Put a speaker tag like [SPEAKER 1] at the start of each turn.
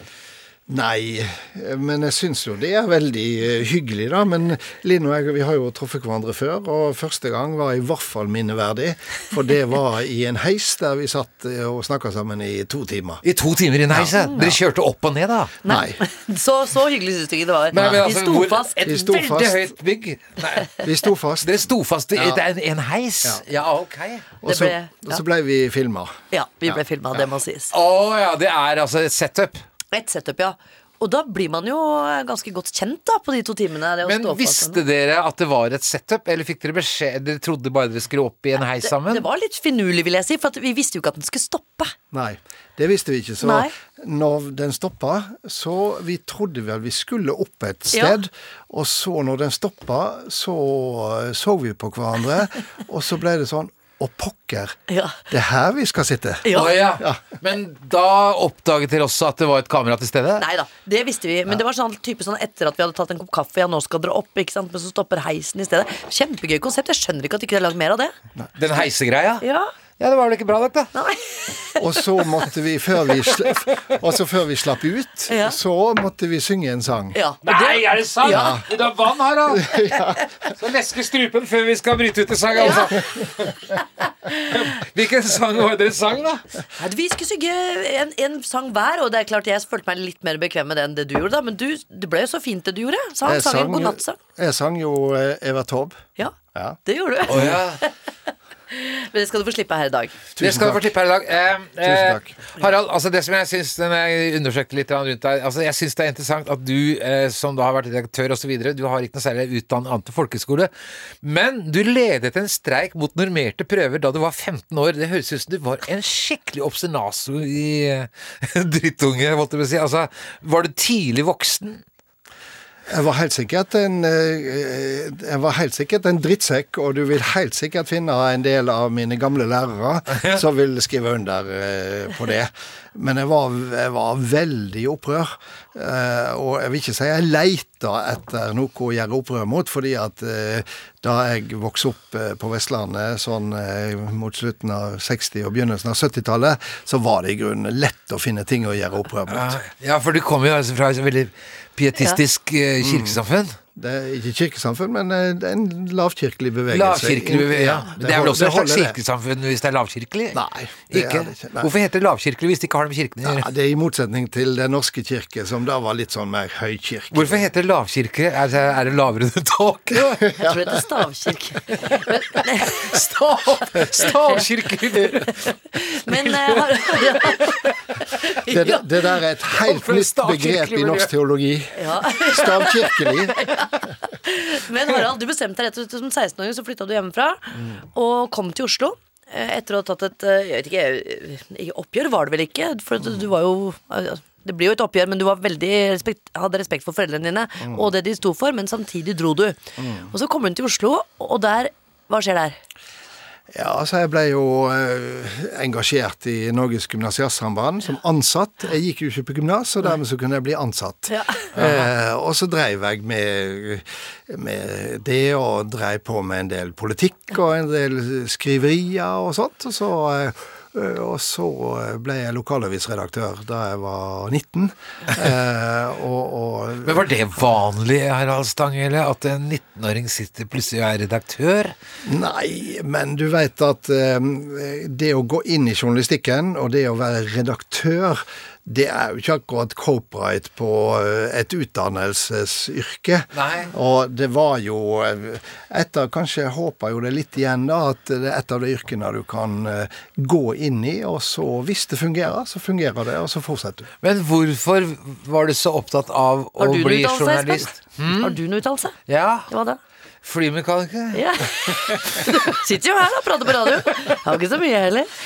[SPEAKER 1] Nei, men jeg syns jo det er veldig eh, hyggelig, da. Men Linn og jeg vi har jo truffet hverandre før, og første gang var i hvert fall minneverdig. For det var i en heis der vi satt eh, og snakka sammen i to timer.
[SPEAKER 2] I to timer i Neise. Dere kjørte opp og ned, da.
[SPEAKER 1] Nei.
[SPEAKER 3] Så, så hyggelig syns du ikke det var.
[SPEAKER 2] Men, men altså,
[SPEAKER 3] Vi sto
[SPEAKER 2] hvor-
[SPEAKER 3] fast.
[SPEAKER 2] Et
[SPEAKER 1] Vi sto
[SPEAKER 2] veldig
[SPEAKER 1] fast.
[SPEAKER 2] høyt bygg. Nei,
[SPEAKER 1] Vi sto fast,
[SPEAKER 2] dere sto fast i
[SPEAKER 1] Ja.
[SPEAKER 2] det er en, en heis. Ja, ok. Å
[SPEAKER 1] og så,
[SPEAKER 3] ble-
[SPEAKER 1] og så blei vi filma.
[SPEAKER 3] Ja, vi ble filma, det må sies.
[SPEAKER 2] ja, det er altså et setup.
[SPEAKER 3] Et setup, ja. Og da blir man jo eh, ganske godt kjent da på de to timene. Det å
[SPEAKER 2] Men
[SPEAKER 3] stå fast sånn.
[SPEAKER 2] visste
[SPEAKER 3] sammen.
[SPEAKER 2] dere at det var et setup, eller fikk dere beskjed Dere trodde bare dere skulle opp i en heis sammen?
[SPEAKER 3] Det var litt finurlig, vil jeg si, for at vi visste jo ikke at den skulle stoppe.
[SPEAKER 1] Nei, det visste vi ikke. Så
[SPEAKER 3] Nei.
[SPEAKER 1] når den stoppa, så Vi trodde vel vi skulle opp et
[SPEAKER 3] Ja.
[SPEAKER 1] sted, og så når den stoppa, så eh, så vi på hverandre, og så ble det sånn Å, pokker!
[SPEAKER 3] Ja.
[SPEAKER 1] Det er her vi skal sitte.
[SPEAKER 3] Ja.
[SPEAKER 2] Å, ja. Men da oppdaget dere også at det var et kamera til stede?
[SPEAKER 3] Nei da, det visste vi. Men det var sånn type sånn etter at vi hadde tatt en kopp kaffe, ja, nå skal dere opp, ikke sant, men så stopper heisen i stedet. Kjempegøy konsept. Jeg skjønner ikke at de ikke har lagd mer av det.
[SPEAKER 2] Den heisegreia?
[SPEAKER 3] Ja.
[SPEAKER 2] Ja, det var vel ikke bra nok, da.
[SPEAKER 3] Nei.
[SPEAKER 1] Og så måtte vi, før vi, sl og så før vi slapp ut,
[SPEAKER 3] Ja.
[SPEAKER 1] så måtte vi synge en sang.
[SPEAKER 3] Ja. og
[SPEAKER 2] Nei,
[SPEAKER 3] det-
[SPEAKER 2] er det sant?
[SPEAKER 3] Ja.
[SPEAKER 2] Vil du ha vann, Harald? Så leske strupen før vi skal bryte ut i sang, altså. Hvilken sang var det dere sang, da?
[SPEAKER 3] Nei, Vi skulle synge en, en sang hver, og det er klart jeg følte meg litt mer bekvem med det enn det du gjorde, da. Men du, det ble jo så fint det du gjorde. Så han
[SPEAKER 1] Jeg
[SPEAKER 3] sang en
[SPEAKER 1] Eh, sang,
[SPEAKER 3] godnattsang.
[SPEAKER 1] jeg sang jo eh, Eva Torb.
[SPEAKER 3] Ja,
[SPEAKER 1] Ja.
[SPEAKER 3] det gjorde
[SPEAKER 2] Å
[SPEAKER 3] du.
[SPEAKER 2] ja.
[SPEAKER 3] Men det skal du få slippe her i dag.
[SPEAKER 2] Det skal du få
[SPEAKER 1] takk.
[SPEAKER 2] slippe her i dag. Eh,
[SPEAKER 1] Tusen
[SPEAKER 2] eh,
[SPEAKER 1] takk.
[SPEAKER 2] Harald, altså det som jeg syns når jeg undersøkte litt rundt deg altså Jeg syns det er interessant at du, eh, som da har vært redaktør osv., du har ikke noe særlig utdannet annet enn folkeskole, men du ledet en streik mot normerte prøver da du var 15 år. Det høres ut som du var en skikkelig obsenaso i eh, drittunge, måtte jeg si. Altså, var du tidlig voksen?
[SPEAKER 1] Jeg var helt sikkert en, eh, jeg var helt sikkert en drittsekk, og du vil helt sikkert finne en del av mine gamle lærere som vil skrive under eh, på det. Men jeg var, jeg var veldig i opprør, eh, og jeg vil ikke si jeg leita etter noe å gjøre opprør mot, fordi at eh, da jeg vokste opp eh, på Vestlandet sånn eh, mot slutten av 60- og begynnelsen av 70-tallet, så var det i grunnen lett å finne ting å gjøre opprør mot.
[SPEAKER 2] Ja, for du kommer jo altså fra et veldig pietistisk eh, kirkesamfunn.
[SPEAKER 1] Det er ikke kirkesamfunn, men eh, det er en lavkirkelig bevegelse.
[SPEAKER 2] Lavkirkelig ja. Det er vel også et
[SPEAKER 1] holder,
[SPEAKER 2] slags
[SPEAKER 1] det.
[SPEAKER 2] kirkesamfunn hvis det er lavkirkelig?
[SPEAKER 1] Nei, det
[SPEAKER 2] Ikke?
[SPEAKER 1] er det ikke. Nei.
[SPEAKER 2] Hvorfor heter det lavkirkelig hvis det ikke har det med kirken å
[SPEAKER 1] Ja,
[SPEAKER 2] gjøre?
[SPEAKER 1] det er i motsetning til Den norske kirke, som da var litt sånn mer høykirke.
[SPEAKER 2] Hvorfor heter det lavkirke? Er det, er det lavere enn tåke?
[SPEAKER 3] Jeg tror det heter stavkirke.
[SPEAKER 2] Stav, stavkirkelig!
[SPEAKER 3] Men eh, har,
[SPEAKER 1] Det, det der er et helt
[SPEAKER 2] Hvorfor
[SPEAKER 1] nytt
[SPEAKER 2] stavkirkelig
[SPEAKER 1] begrep i
[SPEAKER 2] miljø?
[SPEAKER 1] norsk teologi.
[SPEAKER 3] ja.
[SPEAKER 1] Stavkirkelig.
[SPEAKER 3] Men Harald, du bestemte deg rett og slett som 16-åring, så flytta du hjemmefra og kom til Oslo. eh, Etter å ha tatt et eh, jeg vet ikke, eh, oppgjør var det vel ikke? For at du var jo eh, Det blir jo et oppgjør, men du var veldig respekt, hadde respekt for foreldrene dine
[SPEAKER 2] Mm.
[SPEAKER 3] og det de sto for, men samtidig dro du. Og så kom hun til Oslo, og der Hva skjer der?
[SPEAKER 1] Ja, så jeg ble jo eh, engasjert i Norges gymnasiastsamband som ansatt. Jeg gikk jo ikke på gymnas, og dermed så kunne jeg bli ansatt.
[SPEAKER 3] Ja.
[SPEAKER 1] Eh, og så dreiv jeg med, med det, og dreiv på med en del politikk og en del skriverier og sånt. Og så, eh, og så ble jeg lokalavisredaktør da jeg var 19. Eh, og, og
[SPEAKER 2] Men var det vanlig, Harald Stanghelle, at en 19-åring sitter plutselig og er redaktør?
[SPEAKER 1] Nei, men du vet at eh, det å gå inn i journalistikken og det å være redaktør, det er jo ikke akkurat copyright på eh, et utdannelsesyrke.
[SPEAKER 2] Nei.
[SPEAKER 1] Og det var jo eh, et av, Kanskje jeg håper jo det litt igjen, da, at det er et av de yrkene du kan eh, gå inn i, og så, hvis det fungerer, så fungerer det, og så fortsetter du.
[SPEAKER 2] Men hvorfor var du så opptatt av å
[SPEAKER 3] Har du noen
[SPEAKER 2] bli
[SPEAKER 3] utdannelse,
[SPEAKER 2] journalist?
[SPEAKER 3] Espen? Mm. Har du noen utdannelse?
[SPEAKER 2] Ja,
[SPEAKER 3] Hva da?
[SPEAKER 2] flymekaniker.
[SPEAKER 3] Ja. Sitter jo her da, prater på radio. Har ikke så mye heller.